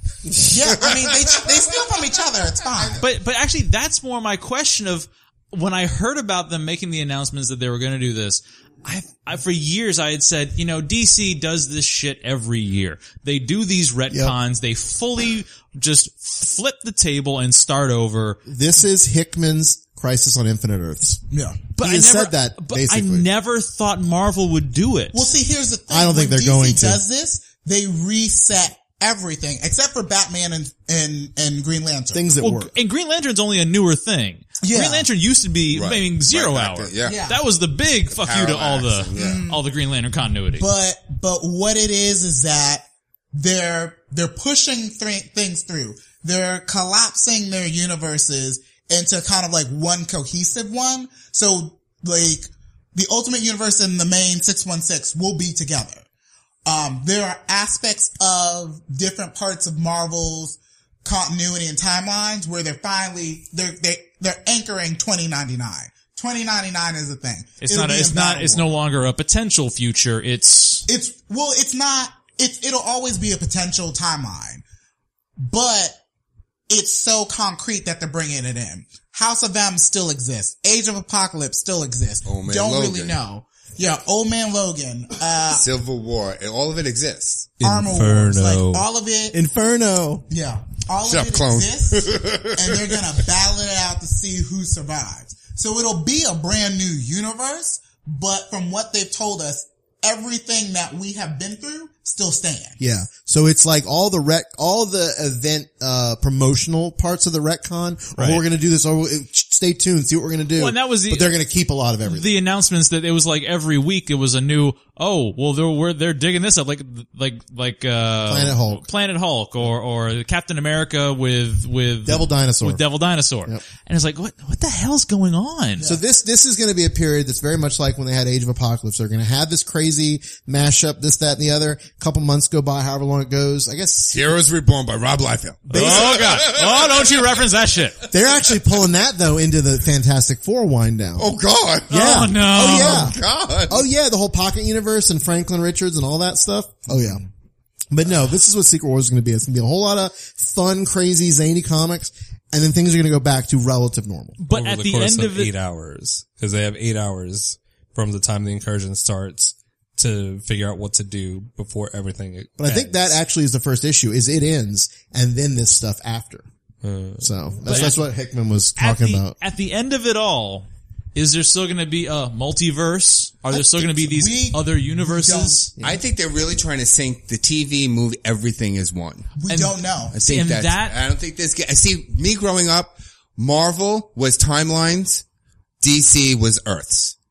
yeah, I mean, they, they steal from each other. It's fine. But but actually, that's more my question of when I heard about them making the announcements that they were going to do this. I, I for years I had said, you know, DC does this shit every year. They do these retcons. They fully just flip the table and start over. This is Hickman's Crisis on Infinite Earths. Yeah, But he I has never- said that But basically. I never thought Marvel would do it. Well, see, here's the thing. I don't think When they're going DC to. Does this? They reset everything except for Batman and and and Green Lantern. Well, And Green Lantern's only a newer thing. Yeah. Green Lantern used to be, Right. I mean, zero Right back hour. then, yeah. Yeah. That was the big fuck you to all the, all the Green Lantern continuity. But but what it is is that they're they're pushing th- things through. They're collapsing their universes into kind of like one cohesive one. So like the ultimate universe and the main 616 will be together. Um, there are aspects of different parts of Marvel's continuity and timelines where they're finally they're they they're anchoring 2099. 2099 is a thing. it's It'll not, be it's in not, Battle it's no longer a potential future. It's, it's well, it's not. It's it'll always be a potential timeline, but it's so concrete that they're bringing it in. House of M still exists. Age of Apocalypse still exists. Old Oh, Man Don't really Logan. know. Yeah, Old Man Logan, uh, Civil War. And All of it exists. Armor Wars, like all of it. Inferno. Yeah, all Shut up, of it clone. exists, and they're gonna battle it out to see who survives. So it'll be a brand new universe, but from what they've told us, everything that we have been through still stands. Yeah. So it's like all the rec, all the event, uh, promotional parts of the retcon. Right. Oh, we're going to do this. Oh, stay tuned. See what we're going to do. Well, and that was the- but they're going to keep a lot of everything. the announcements that it was like every week it was a new oh well they're we're, they're digging this up like like like uh Planet Hulk. Planet Hulk or or Captain America uh, with with Devil Dinosaur. with Devil Dinosaur and it's like what what the hell's going on So this, this is going to be a period that's very much like when they had Age of Apocalypse. They're going to have this crazy mashup, this, that, and the other. A couple months go by, however long it goes. I guess Heroes Reborn by Rob Liefeld. oh god oh don't you reference that shit they're actually pulling that though into the Fantastic Four wind down. Oh God. Yeah. Oh, no. Oh yeah. God. Oh yeah, the whole Pocket Universe and Franklin Richards and all that stuff. Oh yeah. But no, this is what Secret Wars is going to be. It's going to be a whole lot of fun, crazy, zany comics, and then things are going to go back to relative normal. but over at the, the course end of, of it eight hours because they have eight hours from the time the incursion starts to figure out what to do before everything. But I think that actually is the first issue: is it ends and then this stuff after. So that's, that's what Hickman was Hmm. at talking the- about. at the end of it all Is there still going to be a multiverse? Are there still going to be these other universes? I think they're really trying to sync the TV, movie, everything is one. We don't know. I think And that's, that- I don't think this. I see. Me growing up, Marvel was timelines, DC was Earths.